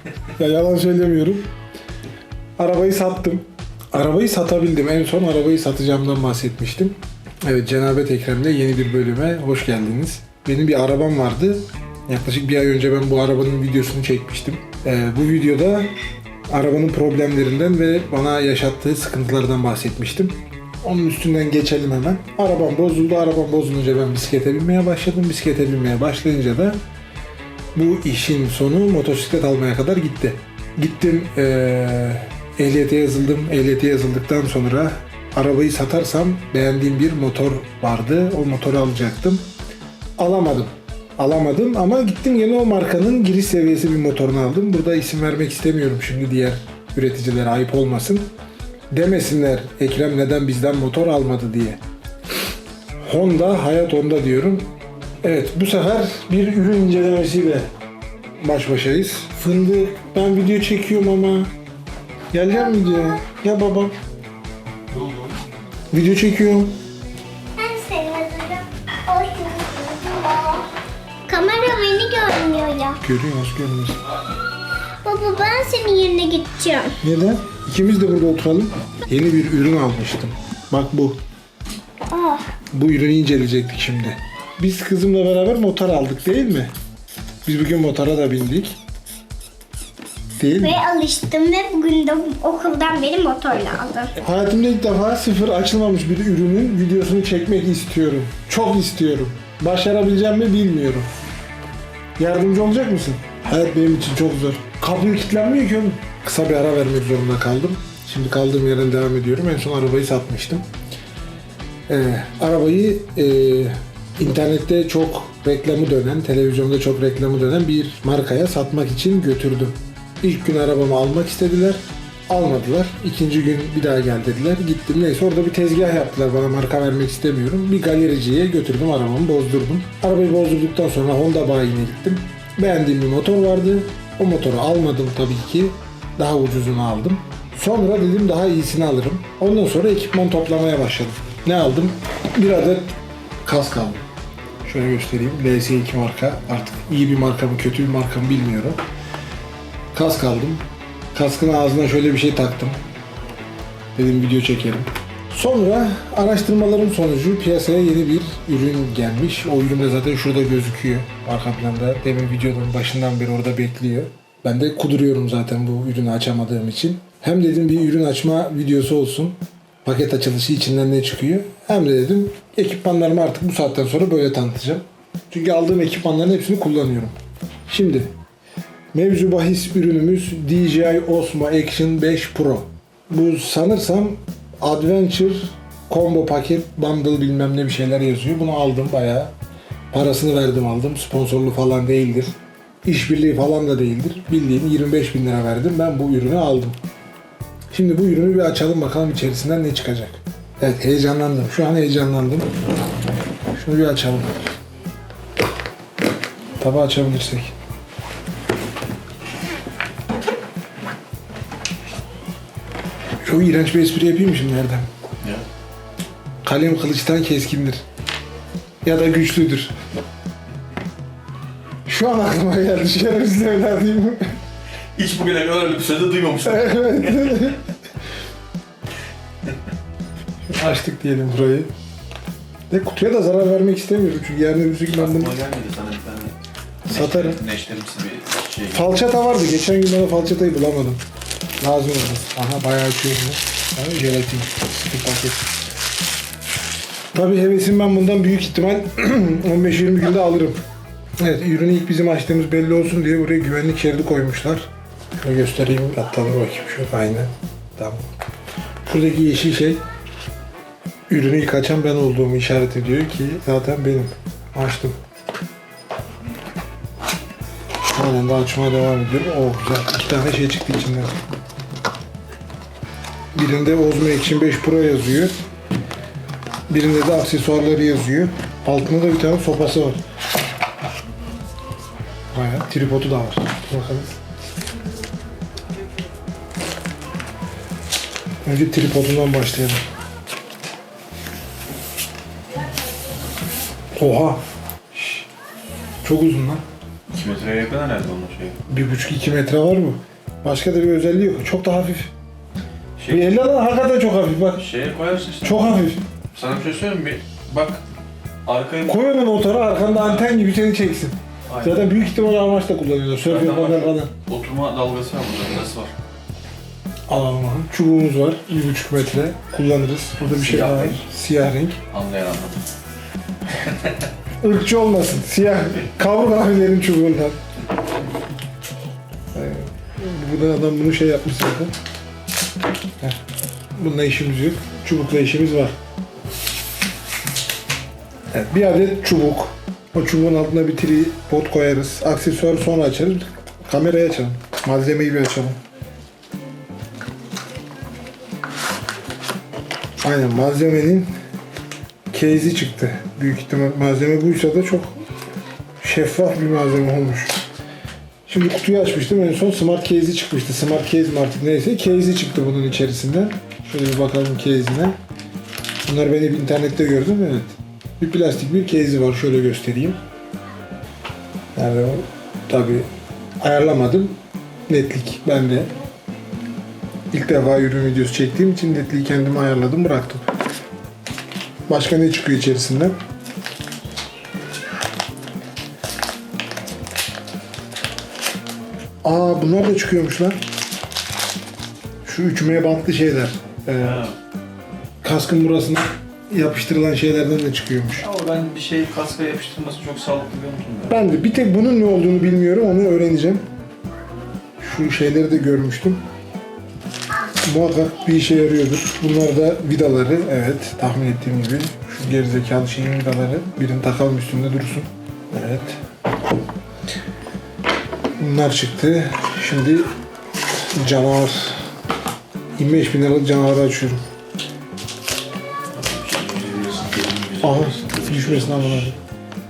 ya yalan söylemiyorum. Arabayı sattım. Arabayı satabildim. En son arabayı satacağımdan bahsetmiştim. Evet Cenabet Ekrem'le yeni bir bölüme hoş geldiniz. Benim bir arabam vardı. Yaklaşık bir ay önce ben bu arabanın videosunu çekmiştim. Ee, bu videoda arabanın problemlerinden ve bana yaşattığı sıkıntılardan bahsetmiştim. Onun üstünden geçelim hemen. Arabam bozuldu. Arabam bozulunca ben bisiklete binmeye başladım. Bisiklete binmeye başlayınca da bu işin sonu motosiklet almaya kadar gitti. Gittim eee ehliyete yazıldım. Ehliyete yazıldıktan sonra arabayı satarsam beğendiğim bir motor vardı. O motoru alacaktım. Alamadım. Alamadım ama gittim yine o markanın giriş seviyesi bir motorunu aldım. Burada isim vermek istemiyorum şimdi diğer üreticilere ayıp olmasın. Demesinler Ekrem neden bizden motor almadı diye. Honda, Hayat Honda diyorum. Evet bu sefer bir ürün incelemesiyle baş başayız. Fındık ben video çekiyorum ama. Geleceğim videoya. Ya babam. Video çekiyorum. Ben. O Kamera beni görmüyor ya. Görüyor nasıl görmüyorsun? Baba ben senin yerine gideceğim. Neden? İkimiz de burada oturalım. Yeni bir ürün almıştım. Bak bu. Ah, Bu ürünü inceleyecektik şimdi. Biz kızımla beraber motor aldık değil mi? Biz bugün motora da bindik. Değil mi? ve alıştım ve bugün de okuldan beni motorla aldım. Hayatımda ilk defa sıfır açılmamış bir ürünün videosunu çekmek istiyorum. Çok istiyorum. Başarabileceğim mi bilmiyorum. Yardımcı olacak mısın? Hayat benim için çok zor. Kablo kilitlenmiyor ki oğlum. Kısa bir ara vermek zorunda kaldım. Şimdi kaldığım yerden devam ediyorum. En son arabayı satmıştım. Ee, arabayı e, internette çok reklamı dönen, televizyonda çok reklamı dönen bir markaya satmak için götürdüm. İlk gün arabamı almak istediler. Almadılar. İkinci gün bir daha gel dediler. Gittim. Neyse orada bir tezgah yaptılar. Bana marka vermek istemiyorum. Bir galericiye götürdüm arabamı bozdurdum. Arabayı bozdurduktan sonra Honda bayine gittim. Beğendiğim bir motor vardı. O motoru almadım tabii ki. Daha ucuzunu aldım. Sonra dedim daha iyisini alırım. Ondan sonra ekipman toplamaya başladım. Ne aldım? Bir adet kask aldım. Şöyle göstereyim. LS2 marka. Artık iyi bir marka mı kötü bir marka mı bilmiyorum. Kask aldım. Kaskın ağzına şöyle bir şey taktım. Dedim video çekerim. Sonra araştırmalarım sonucu piyasaya yeni bir ürün gelmiş. O ürün de zaten şurada gözüküyor. Arka planda. Demin videonun başından beri orada bekliyor. Ben de kuduruyorum zaten bu ürünü açamadığım için. Hem dedim bir ürün açma videosu olsun. Paket açılışı içinden ne çıkıyor. Hem de dedim ekipmanlarımı artık bu saatten sonra böyle tanıtacağım. Çünkü aldığım ekipmanların hepsini kullanıyorum. Şimdi Mevzu bahis ürünümüz DJI Osmo Action 5 Pro. Bu sanırsam Adventure Combo paket bundle bilmem ne bir şeyler yazıyor. Bunu aldım bayağı. Parasını verdim aldım. Sponsorlu falan değildir. İşbirliği falan da değildir. Bildiğin 25 bin lira verdim. Ben bu ürünü aldım. Şimdi bu ürünü bir açalım bakalım içerisinden ne çıkacak. Evet heyecanlandım. Şu an heyecanlandım. Şunu bir açalım. Tabi açabilirsek. Çok iğrenç bir espri yapayım mı şimdi Erdem? Ya. Kalem kılıçtan keskindir. Ya da güçlüdür. Şu an aklıma geldi şerefsiz evladıyım. Hiç bugüne kadar öyle bir söz de duymamıştım. evet. Açtık diyelim burayı. Ve kutuya da zarar vermek istemiyorum çünkü gün ben bunu Aklıma gelmedi sana bir tane. Satarım. neşter- Neşterimsi bir şey. Falçata vardı. Geçen gün ben o falçatayı bulamadım. Lazım oldu. Aha bayağı açıyorum. Yani jelatin. Bir paket. Tabii hevesim ben bundan büyük ihtimal 15-20 günde alırım. Evet ürünü ilk bizim açtığımız belli olsun diye buraya güvenlik şeridi koymuşlar. Şöyle göstereyim hatta dur bakayım şu aynen. Tamam. Şuradaki yeşil şey ürünü ilk açan ben olduğumu işaret ediyor ki zaten benim. Açtım. Halen de açmaya devam ediyorum. Oo güzel. İki tane şey çıktı içinden. Birinde Osmo Action 5 Pro yazıyor. Birinde de aksesuarları yazıyor. Altında da bir tane sopası var. Bayağı tripodu da var. Bakalım. Önce tripodundan başlayalım. Oha! Şş, Çok uzun lan. 2 metreye yakın herhalde onun şeyi. Bir buçuk iki metre var mı? Başka da bir özelliği yok. Çok da hafif. Şey, Bir elle lan hakikaten çok hafif bak. şeye koyarsın işte. Çok hafif. Sana bir şey söyleyeyim mi? Bir bak. Arkaya Koy onu motora arkanda anten gibi seni çeksin. Aynen. Zaten büyük ihtimal amaçla kullanıyorlar. Sörf Zaten yapanlar falan. Oturma dalgası var burada. Nasıl var? Alalım abi. Çubuğumuz var. Bir buçuk metre. Kullanırız. Burada bir şey Siyah daha var. renk. Siyah renk. Anlayan anladım. Irkçı olmasın. Siyah. Kavruk abilerin çubuğundan. Evet. Burada adam bunu şey yapmış zaten. Heh. Bununla işimiz yok. Çubukla işimiz var. Evet, bir adet çubuk. O çubuğun altına bir tripod koyarız. Aksesuar sonra açarız. Kamerayı açalım. Malzemeyi bir açalım. Aynen malzemenin case'i çıktı. Büyük ihtimal malzeme buysa da çok şeffaf bir malzeme olmuş. Şimdi kutuyu açmıştım. En son smart case'i çıkmıştı. Smart case mi artık neyse. Case'i çıktı bunun içerisinden. Şöyle bir bakalım case'ine. Bunları ben hep internette gördüm. Evet. Bir plastik bir case'i var. Şöyle göstereyim. Nerede o? Tabii ayarlamadım. Netlik bende. İlk defa ürün videosu çektiğim için netliği kendim ayarladım bıraktım. Başka ne çıkıyor içerisinden? Aa bunlar da çıkıyormuş lan. Şu üçmeye bantlı şeyler. Ee, kaskın burasına yapıştırılan şeylerden de çıkıyormuş. Ama ben bir şey kaska yapıştırması çok sağlıklı ben. Ben de bir tek bunun ne olduğunu bilmiyorum onu öğreneceğim. Şu şeyleri de görmüştüm. Muhakkak bir işe yarıyordur. Bunlar da vidaları. Evet tahmin ettiğim gibi. Şu gerizekalı şeyin vidaları. Birini takalım üstünde dursun. Evet. Bunlar çıktı. Şimdi canavar. 25 bin liralık canavarı açıyorum. Aha düşmesin ama.